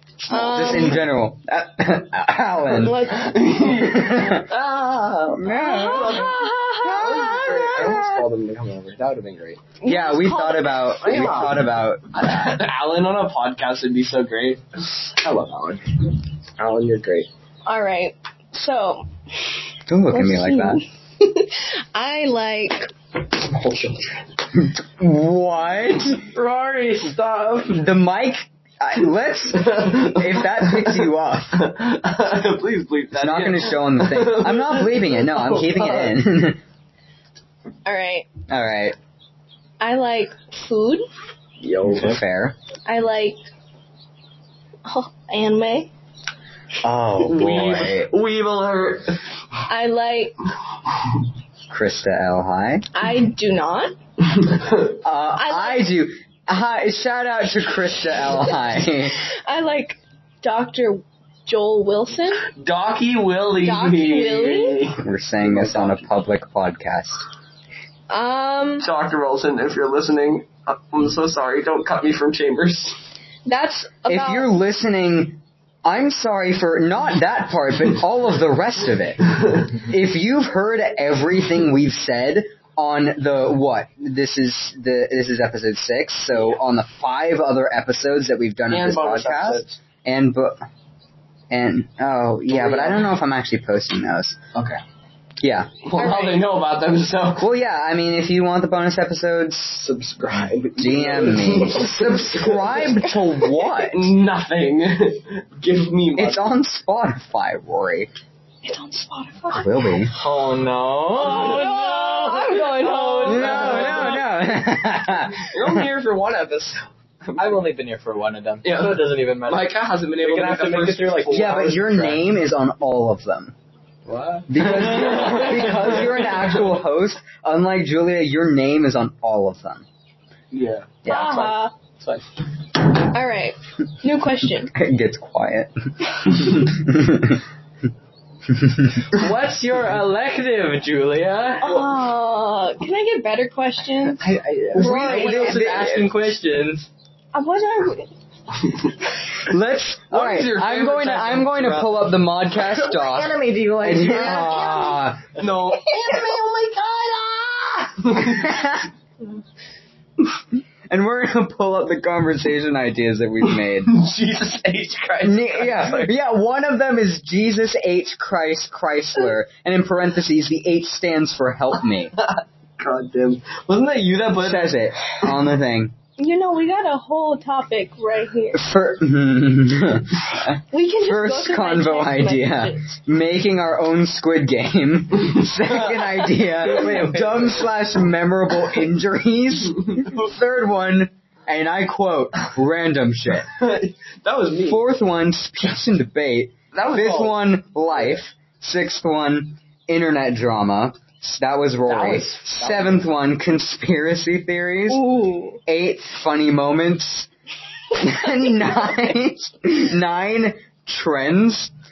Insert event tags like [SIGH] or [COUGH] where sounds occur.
Just in general. Uh, [COUGHS] Alan. [LAUGHS] Uh, ah, I almost yeah, called him to come over. That would have been great. we thought about we Yeah. thought about Alan on a podcast would be so great. I love Alan. Alan, you're great. [LAUGHS] All right. So. Don't look at me like that. [LAUGHS] I like. Whole children. What? Rory, stop. The mic. I, let's. If that picks you up, [LAUGHS] please bleep that. it's not going to show on the thing. I'm not bleeping it. No, [LAUGHS] I'm keeping it in. [LAUGHS] All right. All right. I like food. Yo. Fair. I like. Oh, anime. Oh boy. Weeb, weeb [LAUGHS] alert. I like. Krista L. Hi. I do not. Uh, I, like- do. Hi. Shout out to Krista L. Hi. I like Dr. Joel Wilson. Docky Willie. Docky Willie? We're saying this on a public podcast. Um, Dr. Wilson, if you're listening, uh, I'm so sorry. Don't cut me [LAUGHS] from chambers. that's about. If you're listening. I'm sorry for not that part, but all of the rest of it. If you've heard everything we've said on the what? This is the this is episode six. So on the five other episodes that we've done in And this bonus podcast, episodes. and but and oh yeah, but I yeah. don't know if I'm actually posting those. Okay. Yeah. Well, now they know about them, so Well, yeah. I mean, if you want the bonus episodes, subscribe. DM [LAUGHS] me. Subscribe to what? Nothing. Give me money. It's on Spotify, Rory. it's on Spotify. Will [LAUGHS] be. Oh no. Oh I'm going Oh, No, home. no, [LAUGHS] no. You're only here for one episode. I've only been here for one of them. Yeah. So it doesn't even matter. Micah hasn't been able You're to make gonna have to the make it first through, like, four yeah, but hours your of track. name is on all of them. what? Because, because you're an actual host, unlike Julia, your name is on all of them. Yeah. Yeah, Haha. It's fine. Uh-huh. All right. New [LAUGHS] question. it gets quiet. What's your elective, Julia? Oh, can I get better questions? I, I, Rory, What else is asking questions? Uh, What are Let's. All right, your I'm favorite going to type I'm of going to rap? pull up the modcast doc. Anime, do you like? And- Ah. no. [LAUGHS] and we're gonna pull up the conversation ideas that we've [LAUGHS] made. [LAUGHS] Jesus H. Christ. Ne- yeah, yeah. One of them is Jesus H Christ Chrysler, and in parentheses the H stands for Help Me. God damn. Wasn't that you that put Says it on the thing. You know, we got a whole topic right here. For, We can just First go through my convo text idea. messages. [LAUGHS] making our own Squid Game. [LAUGHS] Second idea, Wait, wait, dumb wait. slash memorable injuries. Third one, and I quote, random shit. [LAUGHS] that was me. Fourth one, speech and debate. that was Fifth all- one, life. Sixth one, internet drama. S- That was Rory. was- that Seventh one, conspiracy theories. Ooh. Eighth, funny [LAUGHS] moments. [LAUGHS] nine, nine, trends.